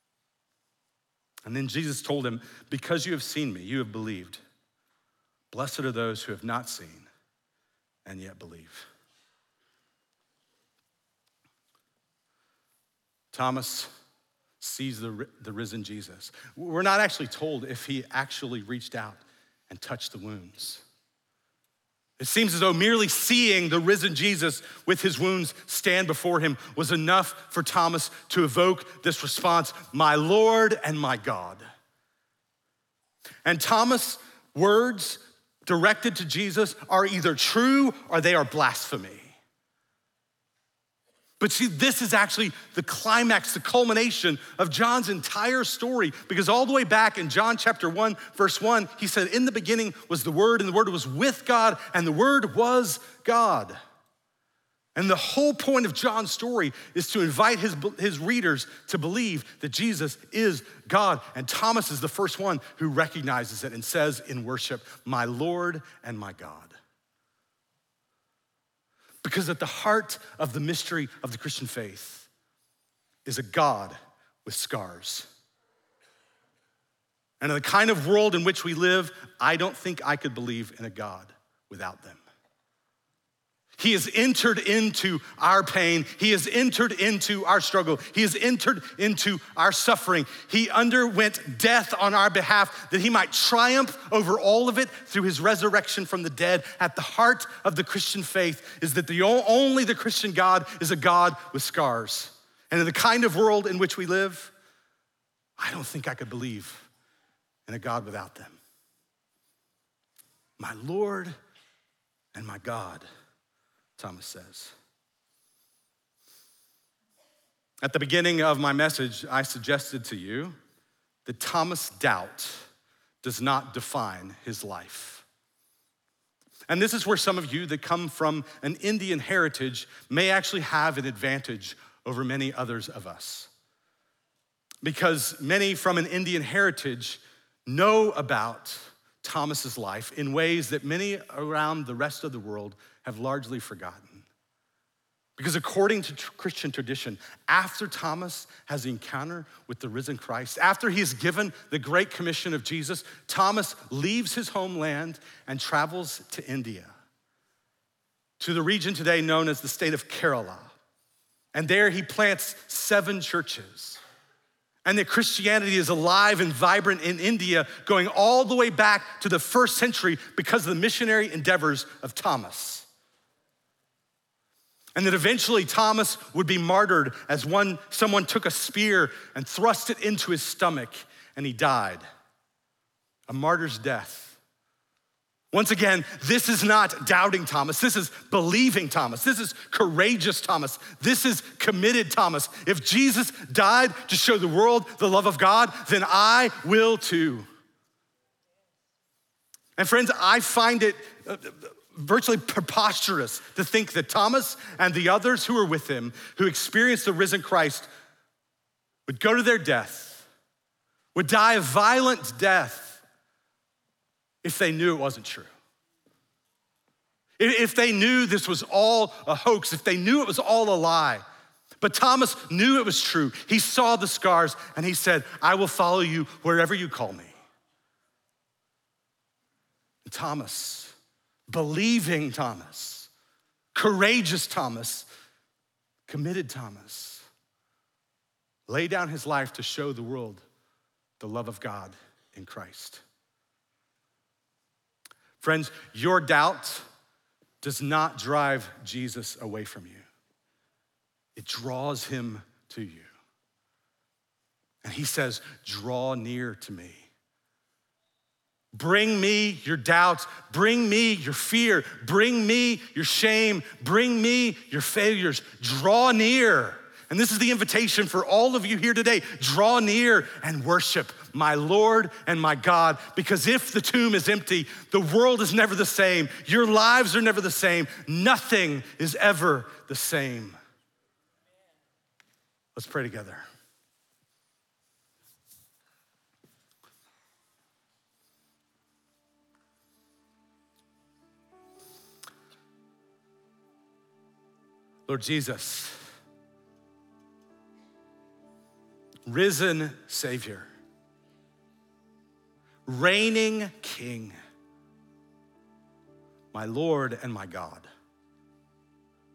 And then Jesus told him, Because you have seen me, you have believed. Blessed are those who have not seen and yet believe. Thomas sees the, the risen Jesus. We're not actually told if he actually reached out and touched the wounds. It seems as though merely seeing the risen Jesus with his wounds stand before him was enough for Thomas to evoke this response My Lord and my God. And Thomas' words directed to Jesus are either true or they are blasphemy. But see, this is actually the climax, the culmination of John's entire story. Because all the way back in John chapter 1, verse 1, he said, In the beginning was the Word, and the Word was with God, and the Word was God. And the whole point of John's story is to invite his, his readers to believe that Jesus is God. And Thomas is the first one who recognizes it and says in worship, My Lord and my God. Because at the heart of the mystery of the Christian faith is a God with scars. And in the kind of world in which we live, I don't think I could believe in a God without them. He has entered into our pain. He has entered into our struggle. He has entered into our suffering. He underwent death on our behalf that he might triumph over all of it through his resurrection from the dead. At the heart of the Christian faith is that the only the Christian God is a God with scars. And in the kind of world in which we live, I don't think I could believe in a God without them. My Lord and my God. Thomas says. At the beginning of my message, I suggested to you that Thomas' doubt does not define his life. And this is where some of you that come from an Indian heritage may actually have an advantage over many others of us. Because many from an Indian heritage know about Thomas's life in ways that many around the rest of the world have largely forgotten. Because according to Christian tradition, after Thomas has the encounter with the risen Christ, after he is given the great commission of Jesus, Thomas leaves his homeland and travels to India, to the region today known as the state of Kerala. And there he plants seven churches. And that Christianity is alive and vibrant in India, going all the way back to the first century because of the missionary endeavors of Thomas and that eventually Thomas would be martyred as one someone took a spear and thrust it into his stomach and he died. A martyr's death. Once again, this is not doubting Thomas. This is believing Thomas. This is courageous Thomas. This is committed Thomas. If Jesus died to show the world the love of God, then I will too. And friends, I find it virtually preposterous to think that Thomas and the others who were with him, who experienced the risen Christ, would go to their death, would die a violent death if they knew it wasn't true. If they knew this was all a hoax, if they knew it was all a lie. But Thomas knew it was true. He saw the scars and he said, I will follow you wherever you call me. And Thomas believing Thomas, courageous Thomas, committed Thomas, lay down his life to show the world the love of God in Christ. Friends, your doubt does not drive Jesus away from you, it draws him to you. And he says, Draw near to me. Bring me your doubts. Bring me your fear. Bring me your shame. Bring me your failures. Draw near. And this is the invitation for all of you here today. Draw near and worship my Lord and my God, because if the tomb is empty, the world is never the same. Your lives are never the same. Nothing is ever the same. Let's pray together. Lord Jesus, risen Savior, reigning King, my Lord and my God,